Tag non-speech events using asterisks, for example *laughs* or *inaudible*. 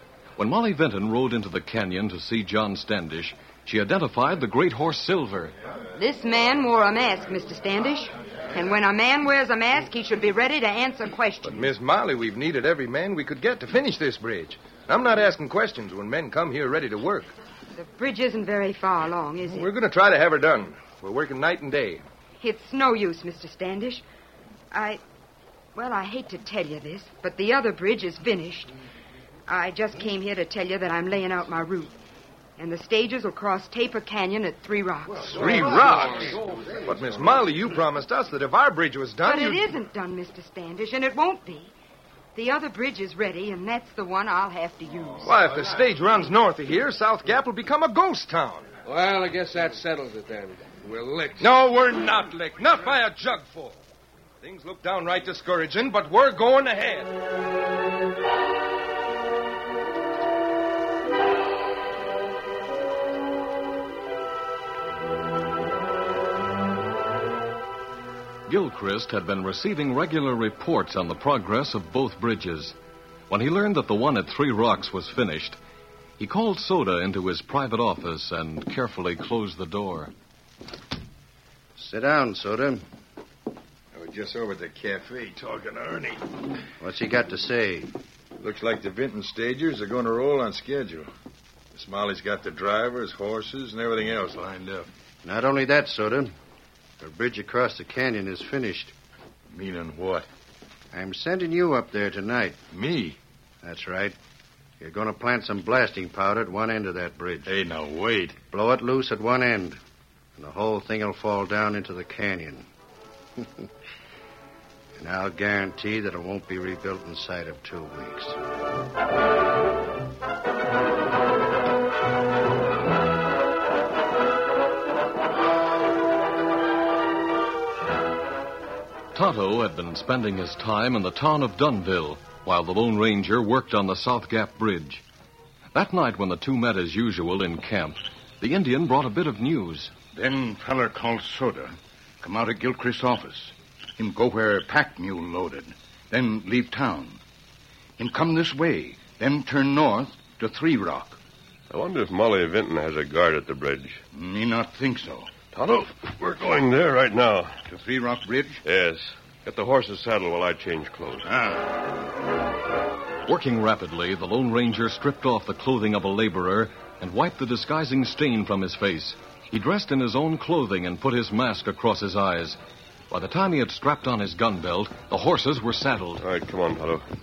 When Molly Vinton rode into the canyon to see John Standish, she identified the great horse Silver. This man wore a mask, Mr. Standish. And when a man wears a mask, he should be ready to answer questions. But, Miss Molly, we've needed every man we could get to finish this bridge. I'm not asking questions when men come here ready to work. The bridge isn't very far along, is it? We're going to try to have her done. We're working night and day. It's no use, Mr. Standish. I. Well, I hate to tell you this, but the other bridge is finished. I just came here to tell you that I'm laying out my route. And the stages will cross Taper Canyon at Three Rocks. Three rocks. But, Miss Molly, you promised us that if our bridge was done, But you it isn't done, Mr. Standish, and it won't be. The other bridge is ready, and that's the one I'll have to use. Why, if the stage runs north of here, South Gap will become a ghost town. Well, I guess that settles it then. We're licked. No, we're not licked. Not by a jugful. Things look downright discouraging, but we're going ahead. Gilchrist had been receiving regular reports on the progress of both bridges. When he learned that the one at Three Rocks was finished, he called Soda into his private office and carefully closed the door. Sit down, Soda. We're just over at the cafe talking to Ernie. What's he got to say? Looks like the Vinton stagers are going to roll on schedule. Miss Molly's got the drivers, horses, and everything else lined up. Not only that, Soda. The bridge across the canyon is finished. Meaning what? I'm sending you up there tonight. Me? That's right. You're going to plant some blasting powder at one end of that bridge. Hey, now wait. Blow it loose at one end, and the whole thing will fall down into the canyon. *laughs* and I'll guarantee that it won't be rebuilt inside of two weeks. Tonto had been spending his time in the town of Dunville while the Lone Ranger worked on the South Gap Bridge. That night, when the two met as usual in camp, the Indian brought a bit of news. Then feller called Soda. Come out of Gilchrist's office. Him go where pack mule loaded. Then leave town. Him come this way. Then turn north to Three Rock. I wonder if Molly Vinton has a guard at the bridge. Me not think so. Tonto, we're going there right now. To Three Rock Bridge? Yes. Get the horse's saddle while I change clothes. Ah. Working rapidly, the Lone Ranger stripped off the clothing of a laborer and wiped the disguising stain from his face. He dressed in his own clothing and put his mask across his eyes. By the time he had strapped on his gun belt, the horses were saddled. All right, come on, Tonto.